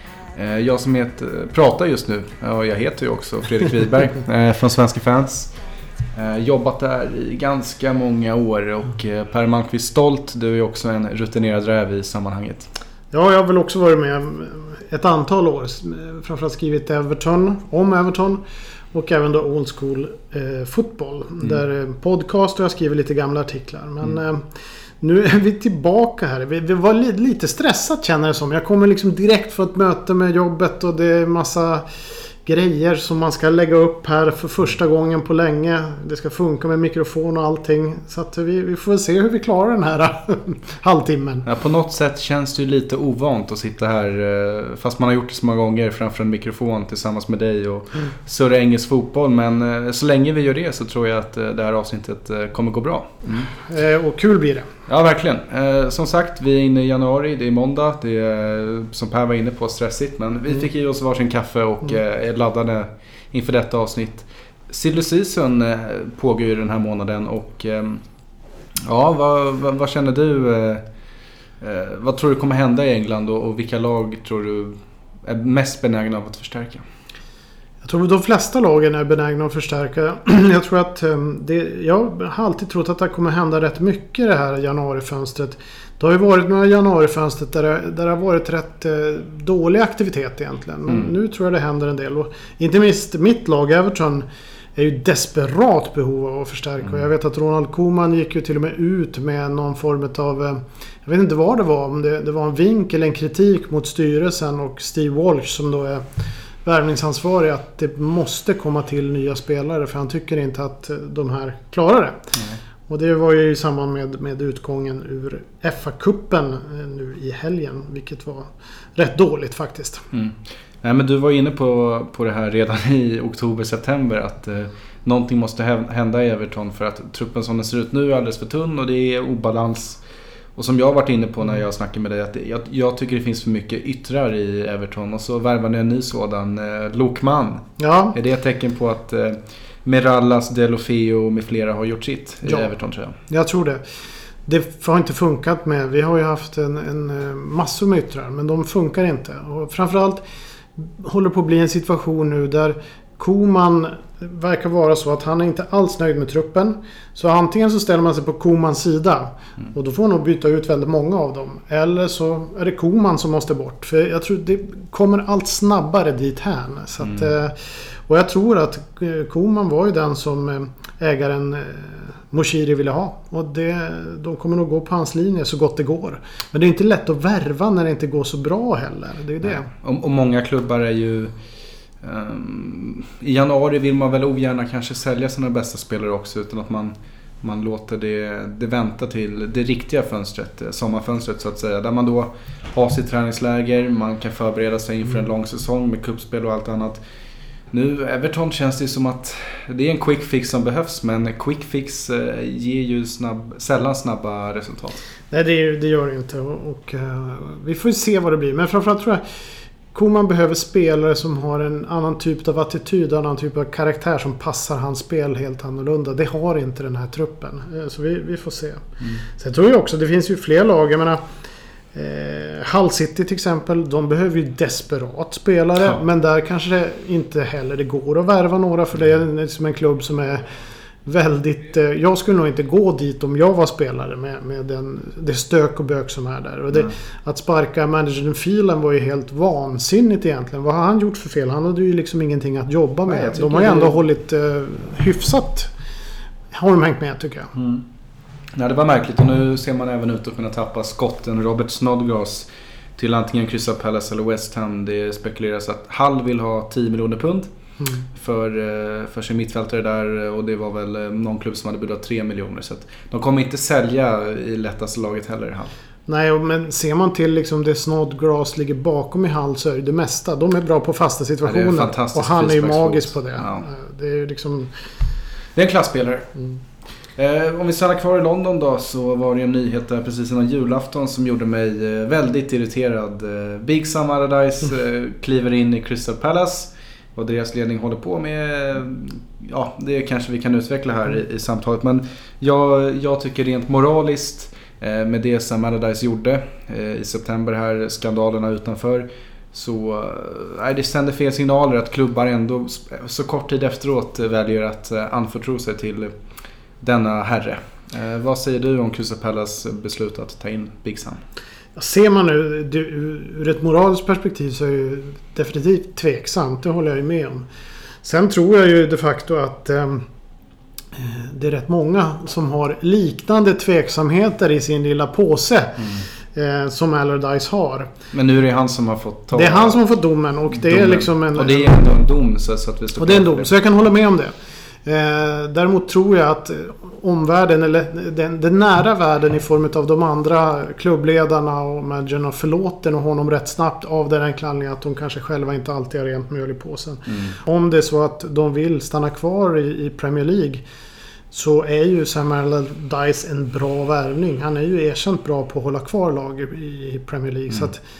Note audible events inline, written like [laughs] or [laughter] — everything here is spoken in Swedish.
Eh, Jag som heter, pratar just nu, ja, jag heter ju också Fredrik Wiberg [laughs] eh, från Svenska fans. Eh, Jobbat där i ganska många år och eh, Per Malmqvist Stolt, du är också en rutinerad räv i sammanhanget. Ja, jag har väl också varit med ett antal år. Framförallt skrivit Everton, om Everton. Och även då Old School eh, Fotboll. Där eh, podcast och jag skriver lite gamla artiklar. Men eh, nu är vi tillbaka här. Vi, vi var li, lite stressat känner jag som. Jag kommer liksom direkt från ett möte med jobbet och det är massa grejer som man ska lägga upp här för första gången på länge. Det ska funka med mikrofon och allting. Så att vi, vi får se hur vi klarar den här [laughs] halvtimmen. Ja, på något sätt känns det ju lite ovant att sitta här, eh, fast man har gjort det så många gånger framför en mikrofon tillsammans med dig och surra engelsk fotboll. Men eh, så länge vi gör det så tror jag att eh, det här avsnittet kommer gå bra. Eh, och kul blir det. Ja, verkligen. Eh, som sagt, vi är inne i januari, det är måndag. Det är, som Per var inne på, stressigt. Men vi fick i oss varsin kaffe och eh, är laddade inför detta avsnitt. Silly Season eh, pågår ju den här månaden och ehm, ja, vad, vad, vad känner du? Eh, eh, vad tror du kommer hända i England och, och vilka lag tror du är mest benägna av att förstärka? Jag tror de flesta lagen är benägna att förstärka. [clears throat] Jag tror att eh, det, Jag har alltid trott att det kommer hända rätt mycket det här januarifönstret. Det har ju varit några januarifönstret där det, där det har varit rätt eh, dålig aktivitet egentligen. Men Mm. nu tror jag det händer en del. Och inte minst mitt lag Everton är ju desperat behov av att förstärka. Och jag vet att Ronald Koeman gick ju till och med ut med någon form av... eh, Jag vet inte vad det var. Om det, det var en vink eller en kritik mot styrelsen och Steve Walsh som då är värvningsansvarig att det måste komma till nya spelare för han tycker inte att eh, de här klarar det. Och det var ju i samband med, med utgången ur FA-cupen eh, nu i helgen. Vilket var rätt dåligt faktiskt. Mm. Nej, men du var inne på, på det här redan i oktober-september att eh, någonting måste hä- hända i Everton för att truppen som den ser ut nu är alldeles för tunn och det är obalans. Och som jag har varit inne på när jag snackar med dig att jag, jag tycker det finns för mycket yttrar i Everton och så värvar ni en ny sådan, eh, Lokman. Ja, Är det ett tecken på att eh, Merallas, Delofeo med flera har gjort sitt Ja. i Everton tror jag? jag tror det. Det har inte funkat med. Vi har ju haft en, en eh, massor med yttrar men de funkar inte. Och framförallt håller på att bli en situation nu där Koman verkar vara så att han är inte alls nöjd med truppen. Så antingen så ställer man sig på Komans sida och då får han nog byta ut väldigt många av dem. Eller så är det Koman som måste bort. För jag tror det kommer allt snabbare dit här. Så att, eh, och jag tror att eh, Koman var ju den som eh, ägaren Moshiri ville ha. Och det, de kommer nog gå på hans linje så gott det går. Men det är inte lätt att värva när det inte går så bra heller. Det är det. Och, och många klubbar är ju... ehm, I januari vill man väl ogärna kanske sälja sina bästa spelare också utan att man, man låter det, det vänta till det riktiga fönstret, eh, sommarfönstret så att säga. Där man då har sitt träningsläger, man kan förbereda sig inför en lång säsong med kuppspel och allt annat. Nu, Everton känns det som att det är en quick fix som behövs men quick fix eh, ger ju snabb, sällan snabba resultat. Nej, det, det gör det inte. Och, och, eh, vi får ju se vad det blir. Men framförallt tror jag Koman behöver spelare som har en annan typ av attityd, en annan typ av karaktär som passar hans spel helt annorlunda. Det har inte den här truppen. Eh, Så vi, vi får se. Sen tror jag också, det finns ju fler lag. Jag menar, eh, Hull City till exempel. De behöver ju desperat spelare. Ja. Men där kanske det inte heller det går att värva några. För det är liksom en klubb som är väldigt... Eh, jag skulle nog inte gå dit om jag var spelare med, med den, det stök och bök som är där. Och det, Nej. att sparka managern Phelan var ju helt vansinnigt egentligen. Vad har han gjort för fel? Han hade ju liksom ingenting att jobba Nej, med. tycker de har ju det- ändå hållit eh, hyfsat... Har de hängt med tycker jag. Mm. Ja, det var märkligt och nu ser man även ut att kunna tappa skotten Robert Snodgrass till antingen Crystal Palace eller West Ham. Det spekuleras att Hull vill ha 10 miljoner pund Mm. för, eh, för sin mittfältare där och det var väl eh, någon klubb som hade budat 3 miljoner. Så de kommer inte sälja i lättaste laget heller Hull. Nej, och- men ser man till liksom det Snodgrass ligger bakom i Hall så är det det mesta. De är bra på fasta situationer. Ja, och han är ju magisk på det. Ja. Eh, Det är liksom... Det är en klasspelare. Mm. Eh, om vi stannar kvar i London då så var det en nyhet där precis innan julafton som gjorde mig eh, väldigt irriterad. Eh, Big Sam Allardyce [laughs] eh, kliver in i Crystal Palace vad deras ledning håller på med, ja det kanske vi kan utveckla här i, i samtalet. Men jag, jag tycker rent moraliskt eh, med det som Allardyce gjorde eh, i september här, skandalerna utanför. Så eh, nej, det sänder fel signaler att klubbar ändå så kort tid efteråt väljer att eh, anförtro sig till denna herre. Eh, vad säger du om Crystal Palace beslut att ta in Big Sam? Ser man nu ur ett moraliskt perspektiv så är det definitivt tveksamt. Det håller jag ju med om. Sen tror jag ju de facto att eh, det är rätt många som har liknande tveksamheter i sin lilla påse. Mm. Eh, som Allardyce har. Men nu är det han som har fått ta Det är han som har fått domen och det domen. är liksom en... Och det är ändå en dom så, att vi står Och det är en dom, så jag kan hålla med om det. Eh, däremot tror jag att omvärlden, eller den, den, nära världen i form av de andra klubbledarna och managerna förlåter nog honom rätt snabbt av den enkla anledningen att de kanske själva inte alltid har rent mjöl i påsen. Mm. Om det är så att de vill stanna kvar i, i Premier League så är ju Sam Allardyce en bra värvning. Han är ju erkänt bra på att hålla kvar lag i Premier League. Mm. Så att